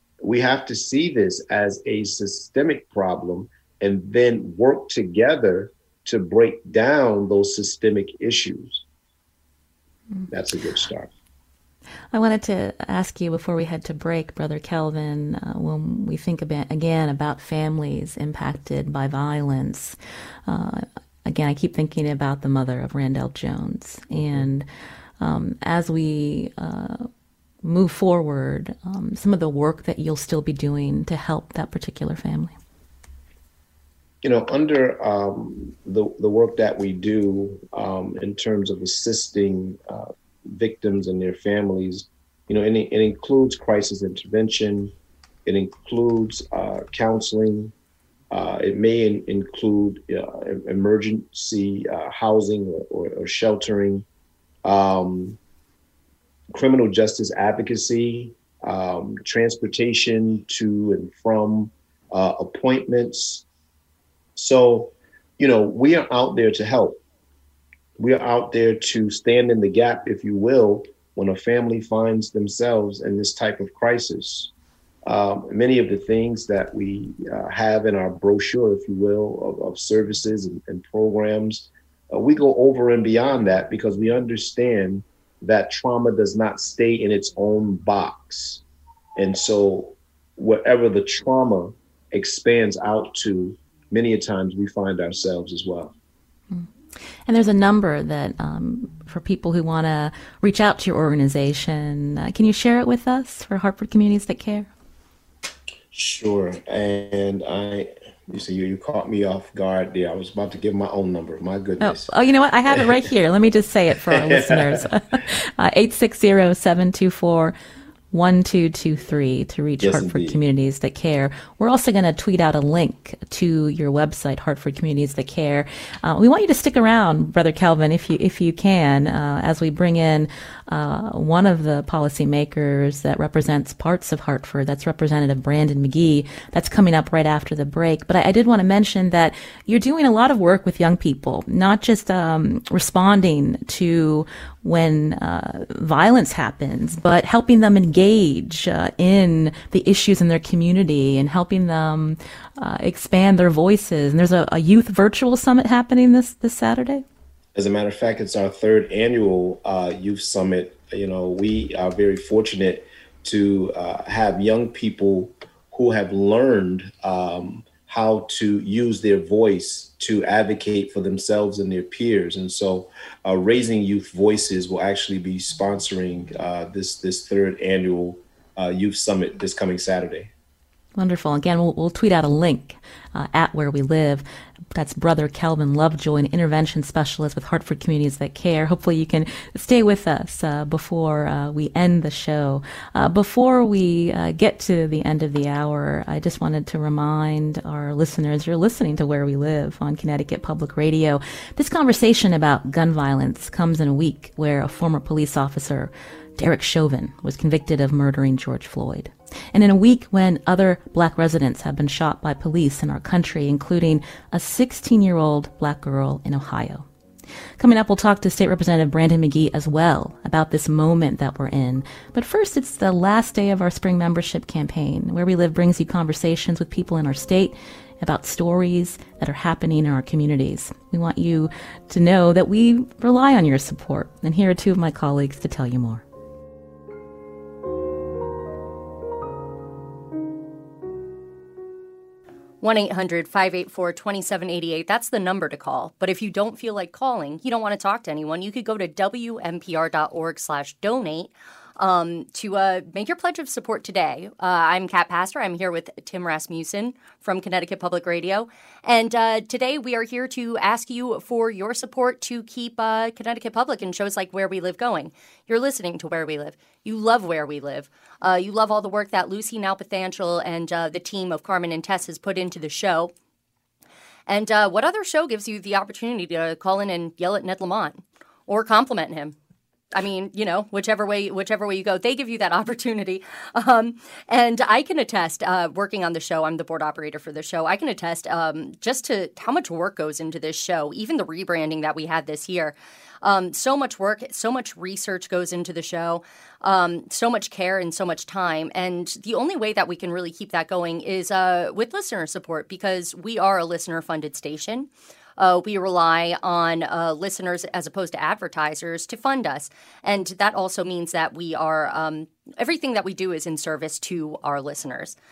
We have to see this as a systemic problem and then work together to break down those systemic issues. That's a good start. I wanted to ask you before we head to break, Brother Kelvin, uh, when we think about, again about families impacted by violence. Uh, again, I keep thinking about the mother of Randell Jones. And um, as we uh, move forward, um, some of the work that you'll still be doing to help that particular family. You know, under um, the, the work that we do um, in terms of assisting uh, victims and their families. You know, it, it includes crisis intervention. It includes uh, counseling. Uh, it may in, include uh, emergency uh, housing or, or, or sheltering, um, criminal justice advocacy, um, transportation to and from uh, appointments. So, you know, we are out there to help we are out there to stand in the gap, if you will, when a family finds themselves in this type of crisis. Um, many of the things that we uh, have in our brochure, if you will, of, of services and, and programs, uh, we go over and beyond that because we understand that trauma does not stay in its own box. And so, whatever the trauma expands out to, many a times we find ourselves as well. And there's a number that um, for people who want to reach out to your organization. Uh, can you share it with us for Hartford Communities That Care? Sure. And I, you see, you, you caught me off guard there. I was about to give my own number. My oh, goodness. Oh, oh you know what? I have it right here. Let me just say it for our listeners. Uh, 860 724 1223 to reach yes, Hartford indeed. Communities That Care. We're also going to tweet out a link to your website, Hartford Communities That Care. Uh, we want you to stick around, Brother Kelvin, if you if you can, uh, as we bring in uh, one of the policymakers that represents parts of Hartford. That's Representative Brandon McGee. That's coming up right after the break. But I, I did want to mention that you're doing a lot of work with young people, not just um, responding to when uh, violence happens, but helping them engage uh, in the issues in their community and helping them uh, expand their voices. And there's a, a, youth virtual summit happening this this Saturday. As a matter of fact, it's our third annual uh, youth summit. You know, we are very fortunate to uh, have young people who have learned um, how to use their voice to advocate for themselves and their peers. And so, uh, Raising Youth Voices will actually be sponsoring uh, this this third annual uh, youth summit this coming Saturday. Wonderful. Again, we'll, we'll tweet out a link uh, at where we live. That's Brother Kelvin Lovejoy, an intervention specialist with Hartford Communities That Care. Hopefully, you can stay with us uh, before uh, we end the show. Uh, before we uh, get to the end of the hour, I just wanted to remind our listeners you're listening to Where We Live on Connecticut Public Radio. This conversation about gun violence comes in a week where a former police officer Derek Chauvin was convicted of murdering George Floyd. And in a week when other black residents have been shot by police in our country, including a 16 year old black girl in Ohio. Coming up, we'll talk to State Representative Brandon McGee as well about this moment that we're in. But first, it's the last day of our spring membership campaign. Where We Live brings you conversations with people in our state about stories that are happening in our communities. We want you to know that we rely on your support. And here are two of my colleagues to tell you more. 1 800 584 2788. That's the number to call. But if you don't feel like calling, you don't want to talk to anyone, you could go to WNPR.org slash donate um, to uh, make your pledge of support today. Uh, I'm Kat Pastor. I'm here with Tim Rasmussen from Connecticut Public Radio. And uh, today we are here to ask you for your support to keep uh, Connecticut Public and shows like Where We Live going. You're listening to Where We Live. You love Where We Live. Uh, you love all the work that Lucy Nalpathanchel and uh, the team of Carmen and Tess has put into the show. And what other show gives you the opportunity to call in and yell at Ned Lamont or compliment him? I mean, you know, whichever way, whichever way you go, they give you that opportunity. Um, and I can attest, uh, working on the show, I'm the board operator for the show. I can attest um, just to how much work goes into this show, even the rebranding that we had this year. Um, so much work, so much research goes into the show, um, so much care and so much time. And the only way that we can really keep that going is uh, with listener support because we are a listener funded station. Uh, we rely on uh, listeners as opposed to advertisers to fund us. And that also means that we are, um, everything that we do is in service to our listeners.